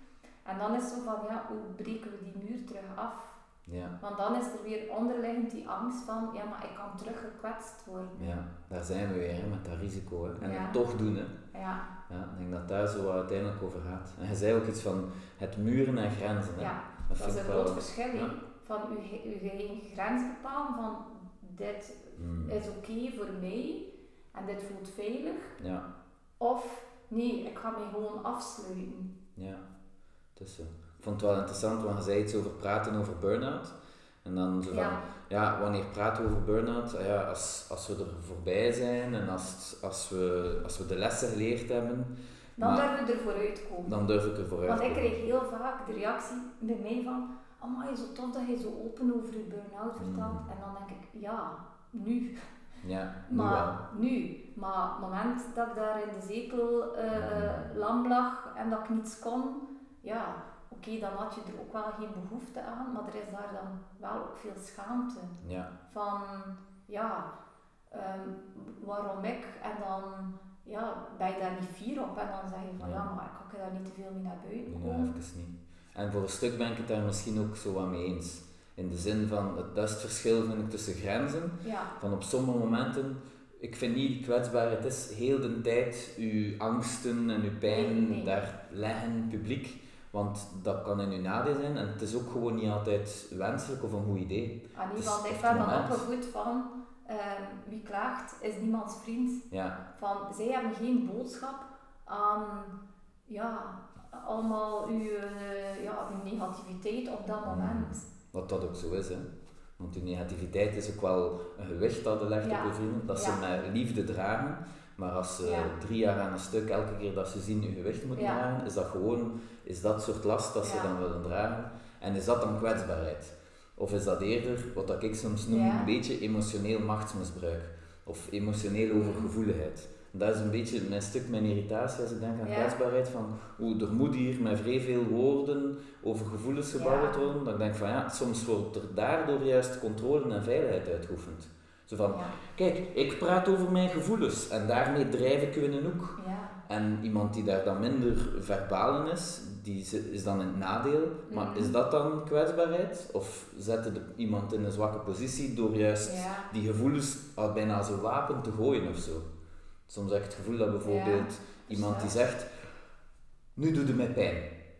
En dan is het zo van, ja, hoe breken we die muur terug af? Ja, Want dan is er weer onderliggend die angst van, ja, maar ik kan terug gekwetst worden. ja, daar zijn we weer, hè, met dat risico. Hè. En Ja. het toch doen, hè. Ja, Ja, ik denk dat daar zo wat uiteindelijk over gaat. En hij zei ook iets van het muren en grenzen. Hè? ja. dat Dat vind is ik een wel. groot verschil, hè. ja. Van uw, ge- uw eigen grens bepalen, van dit Hmm. is oké voor mij en dit voelt veilig. Ja, Of, nee, ik ga mij gewoon afsluiten. ja. Het is zo. Ik vond het wel interessant, want hij zei iets over praten over burn-out. En dan zo van, ja, Ja, wanneer praten we over burn-out? Ah Ja, als, als we er voorbij zijn en als, als, we, als we de lessen geleerd hebben, dan Maar- durven we er vooruit komen. dan durf ik er vooruit. Want ik te komen. kreeg heel vaak de reactie bij mij van, amai, zo tof dat je zo open over je burn-out Hmm. vertelt. En dan denk ik, ja, nu. Ja, nu wel. Maar nu. Maar het moment dat ik daar in de zetel Hmm. eh eh, lam lag en dat ik niets kon, ja, oké, dan had je er ook wel geen behoefte aan, maar er is daar dan wel ook veel schaamte. Ja, Van, ja, ehm, waarom ik? En dan ja, ben je daar niet fier op en dan zeg je van, Ja. ja, maar ik kan daar niet te veel mee naar buiten nu komen. nou even niet. En voor een stuk ben ik het daar misschien ook zo wat mee eens. In de zin van, het, dat is het verschil vind ik tussen grenzen Ja, van op sommige momenten, ik vind niet kwetsbaar, het is heel de tijd uw angsten en uw pijn Nee, nee. daar leggen publiek, want dat kan in uw nadeel zijn en het is ook gewoon niet altijd wenselijk of een goed idee. en Dus iemand op het heeft daar dan moment- opgevoed van ehm, wie klaagt is niemands vriend. Ja, Van zij hebben geen boodschap aan ja, allemaal uw, eh, ja, uw negativiteit op dat Mm. moment. wat dat ook zo is, hè. Want uw negativiteit is ook wel een gewicht dat je legt Ja. op je vrienden, dat ze Ja. met liefde dragen, maar als ze Ja. drie jaar aan een stuk elke keer dat ze zien je gewicht moeten Ja. dragen, is dat gewoon, is dat soort last dat ze Ja. dan willen dragen. En is dat dan kwetsbaarheid? Of is dat eerder wat dat ik soms noem Ja. een beetje emotioneel machtsmisbruik? Of emotioneel Mm. overgevoeligheid? Dat is een beetje mijn stuk mijn irritatie als ik denk aan Ja. kwetsbaarheid. Van, oeh, er moet hier met vrij veel woorden over gevoelens gebabbeld Ja. worden. Dan denk ik van ja, soms wordt er daardoor juist controle en veiligheid uitgeoefend. Zo van, Ja, kijk, ik praat over mijn gevoelens en daarmee drijf ik u in een hoek. ja, En iemand die daar dan minder verbaal in is, die zi- is dan in het nadeel. Maar Mhm. is dat dan kwetsbaarheid? Of zetten de, iemand in een zwakke positie door juist ja. die gevoelens al bijna als een wapen te gooien of zo? Soms heb ik het gevoel dat bijvoorbeeld iemand die Ja. zegt: Nu doet het mij pijn.